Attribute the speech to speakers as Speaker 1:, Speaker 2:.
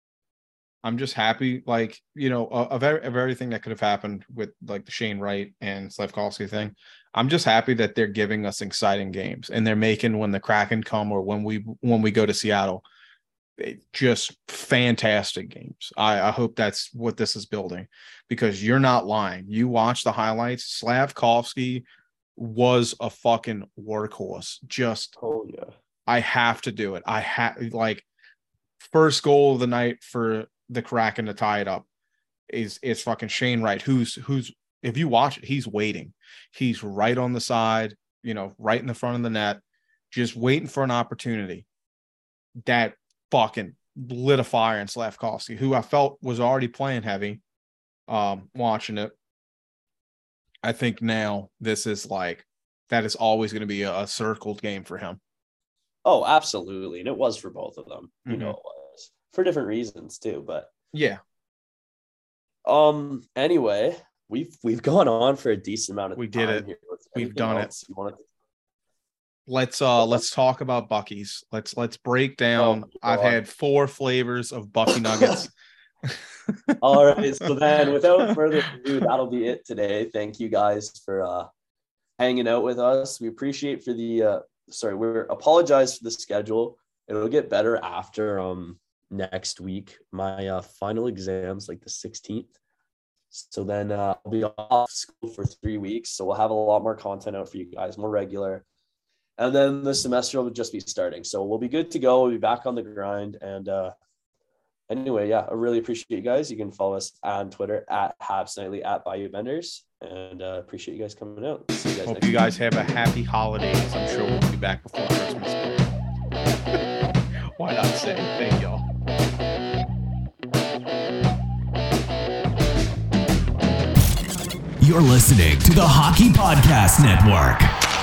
Speaker 1: I'm just happy, like you know, of, of every- of everything that could have happened with like the Shane Wright and Slafkovsky thing. I'm just happy that they're giving us exciting games and they're making when the Kraken come or when we when we go to Seattle, just fantastic games. I, I hope that's what this is building because you're not lying. You watch the highlights. Slafkovsky was a fucking workhorse. Just
Speaker 2: oh yeah
Speaker 1: I have to do it. I have like first goal of the night for the Kraken to tie it up is is fucking Shane Wright. Who's who's if you watch it, he's waiting. He's right on the side, you know, right in the front of the net, just waiting for an opportunity. That fucking lit a fire in Slafkovsky, who I felt was already playing heavy. Um, watching it. I think now this is like that is always going to be a, a circled game for him.
Speaker 2: Oh, absolutely. And it was for both of them. You
Speaker 1: Mhm.
Speaker 2: know, it was for different reasons too. But
Speaker 1: Yeah.
Speaker 2: um, anyway, we've we've gone on for a decent amount of
Speaker 1: We did it.
Speaker 2: here.
Speaker 1: We've done it.
Speaker 2: you to-
Speaker 1: Let's uh let's talk about Buc-ee's. Let's let's break down.
Speaker 2: my
Speaker 1: I've had four flavors of Bucky Nuggets.
Speaker 2: All right. So then, without further ado, that'll be it today. Thank you guys for uh, hanging out with us. We appreciate for the uh, sorry, we're apologize for the schedule. It'll get better after um next week. My uh, final exams like the 16th. So then uh, I'll be off school for three weeks. So we'll have a lot more content out for you guys, more regular. And then the semester will just be starting. So we'll be good to go. We'll be back on the grind. And uh, anyway, yeah, I really appreciate you guys. You can follow us on Twitter at Habs Nightly at Bayou Benders. And uh, appreciate you guys coming out. See you guys
Speaker 1: Hope
Speaker 2: next
Speaker 1: you
Speaker 2: week.
Speaker 1: guys have a happy holidays. I'm sure we'll be back before Christmas. Why not say thank y'all?
Speaker 3: You're listening to the Hockey Podcast Network.